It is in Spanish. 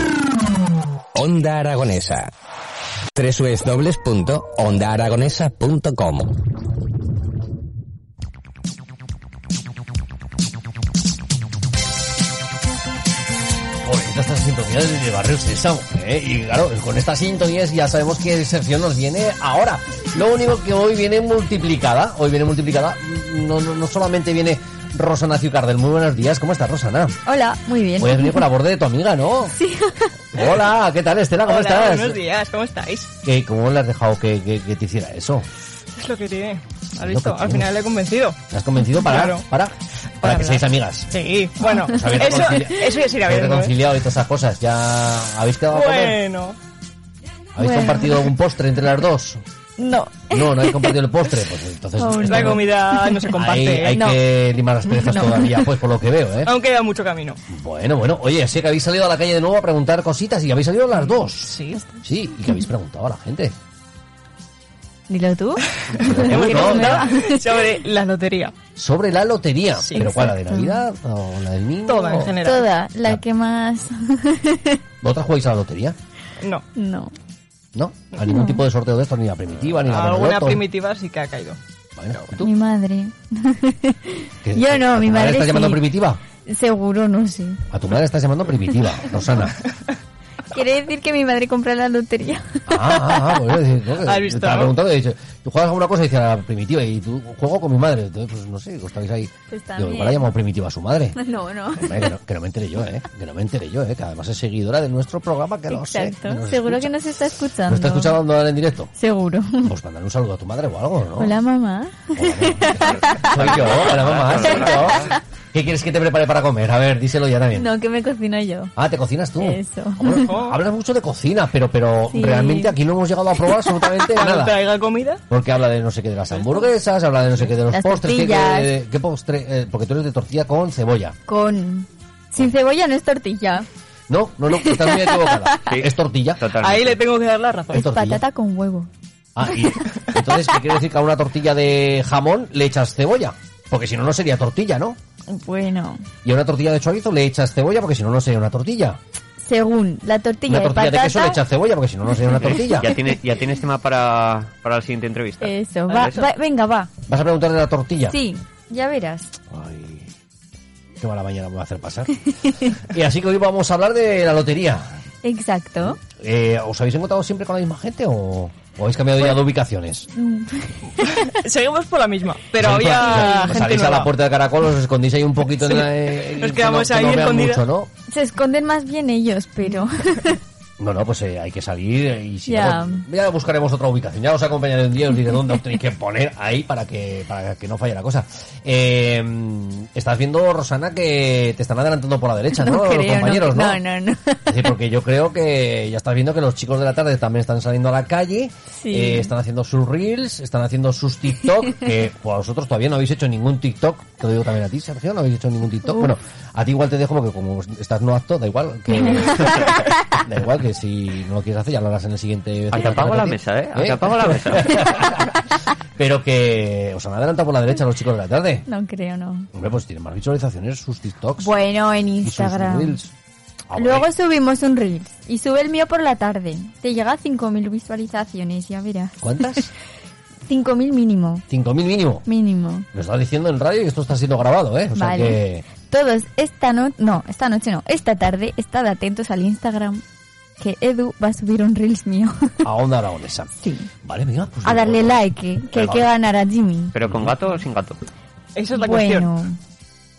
Onda Aragonesa. www.ondaaragonesa.com Bonita esta sintonía de Barrio Sésamo, ¿eh? Y claro, con estas sintonías ya sabemos que sección nos viene ahora. Lo único que hoy viene multiplicada, hoy viene multiplicada, no, no, no solamente viene Rosana Ciucardel. Muy buenos días, ¿cómo estás, Rosana? Hola, muy bien. Hoy has venido por la borde de tu amiga, ¿no? Sí. Hola, ¿qué tal, Estela? ¿Cómo Hola, estás? buenos días, ¿cómo estáis? ¿Qué, ¿Cómo le has dejado que, que- que te hiciera eso? Es lo que tiene. ¿Has que visto? tiene. Al final le he convencido. ¿Te has convencido para, Claro. para, para, que hablar. seáis amigas? Sí, bueno, Os habéis eso, reconcilia- eso ya se irá habéis viendo. ¿eh? reconciliado y todas esas cosas. ¿Ya habéis quedado a comer? Bueno, ¿Habéis Bueno. compartido un postre entre las dos? no. No, no habéis compartido el postre. Pues entonces. Aún entonces- La comida no se Ahí comparte. Hay, ¿eh? No. que limar las perezas todavía, pues por lo que veo, ¿eh? Aún queda mucho camino. Bueno, bueno. Oye, sé que habéis salido a la calle de nuevo a preguntar cositas y habéis salido las dos. Sí. Sí, y que habéis preguntado a la gente. Dilo tú. Pero Hemos tú, no, preguntado ¿no? sobre la lotería. Sobre la lotería. Sí, ¿Pero cuál? ¿La de exacto. Navidad o la del niño? Toda en general. Toda, Ah. la que más... ¿Vosotras jugáis a la lotería? No. No. ¿No? ¿A ningún tipo de sorteo de esto? Ni la primitiva, ni la del Alguna loto? primitiva sí que ha caído. Bueno, Mi ¿tú? madre. ¿Qué- Yo no, ¿A mi tu madre ¿Estás llamando sí. primitiva? Seguro no sé. A tu madre estás llamando primitiva, Rosana. Quiere decir que mi madre compra la lotería. Ah, ah, ah, pues, eh, creo que ¿Has visto? Te ha preguntado y he dicho, tú juegas a una cosa y dice a la primitiva y tú juego con mi madre. Entonces, pues no sé, os estáis ahí. Pues Digo, también. igual ha llamado primitiva a su madre. No, no. Hombre, que, no, que no me enteré yo, ¿eh? Que no me enteré yo, ¿eh? Que además es seguidora de nuestro programa, que lo sé. Exacto. Seguro que no. nos está escuchando. ¿No está escuchando ahora en directo? Seguro. Pues mandar un saludo a tu madre o algo, ¿no? Hola, mamá. Soy yo, hola mamá, soy yo. ¿Qué quieres que te prepare para comer? A ver, díselo ya también. No, que me cocino yo. Ah, ¿te cocinas tú? Eso. Hombre, hablas mucho de cocina, pero, pero Sí. realmente aquí no hemos llegado a probar absolutamente Cuando nada. traiga comida, Porque habla de no sé qué de las hamburguesas, habla de no sé qué de los Las postres. ¿qué, tortillas. qué- qué postre? Eh, porque tú eres de tortilla con cebolla. Con... Sin cebolla no es tortilla. No, no, no, estás muy equivocada. Es tortilla. Totalmente. ahí le tengo que dar la razón. ¿Es Es tortilla? patata con huevo. Ah, y entonces, ¿qué quiere decir que a una tortilla de jamón le echas cebolla? Porque si no, no sería tortilla, ¿no? Bueno, Y a una tortilla de chorizo le echas cebolla porque si no, no sería una tortilla. según la tortilla, Una tortilla de patata... queso le echas cebolla porque si no, no sería una tortilla. Ya tienes, ya tienes tema para, para la siguiente entrevista. Ah, Eso, ¿Vale? va, va- venga, va. ¿Vas a preguntar de la tortilla? Sí, ya verás. Ay, qué mala mañana me va a hacer pasar. y así que hoy vamos a hablar de la lotería. Exacto. Eh, ¿Os habéis encontrado siempre con la misma gente o, o habéis cambiado ya de ubicaciones? Seguimos por la misma, pero Siempre- había o sea, gente Salís a la nueva. puerta de caracol, os escondéis ahí un poquito en la, eh, Nos que quedamos no- que ahí no vean escondidas. mucho, ¿no? Se esconden más bien ellos, Mm. pero... No, no, pues eh, hay que salir eh, y si Ya. no, ya buscaremos otra ubicación. Ya os acompañaré un día y os diré dónde os tenéis que poner ahí para que, para que no falle la cosa. Eh, estás viendo, Rosana, que te están adelantando por la derecha, Ah, ¿no? Los creo, compañeros, ¿no? no, no, no. Es decir, porque yo creo que ya estás viendo que los chicos de la tarde también están saliendo a la calle, Sí. eh, están haciendo sus reels, están haciendo sus TikTok, que pues, vosotros todavía no habéis hecho ningún TikTok, te lo digo también a ti, Sergio, no habéis hecho ningún TikTok. Bueno, a ti igual te dejo porque como estás no acto, da igual que da igual que si no lo quieres hacer ya lo harás en el siguiente. Aquí Ah, apago la mesa, ¿eh? Aquí apago la mesa. Pero que os han adelantado por la derecha los chicos de la tarde. No creo, no. Hombre, pues tienen más visualizaciones sus TikToks Bueno, en y sus Instagram. reels. Ah, bueno, Luego subimos un Reels y sube el mío por la tarde. Te llega a 5.000 visualizaciones, ya verás. ¿Cuántas? 5.000 mínimo, 5.000 mínimo. mínimo. Lo estás diciendo en radio y esto está siendo grabado, ¿eh? O sea vale. que... Todos esta noche, no, esta noche no, esta tarde, estad atentos al Instagram que Edu va a subir un Reels mío. A onda aragonesa. sí. Vale, mira. Pues A luego- darle like, eh, que hay que Venga. ganar a Jimmy. ¿Pero con gato o sin gato? Esa es la cuestión. bueno,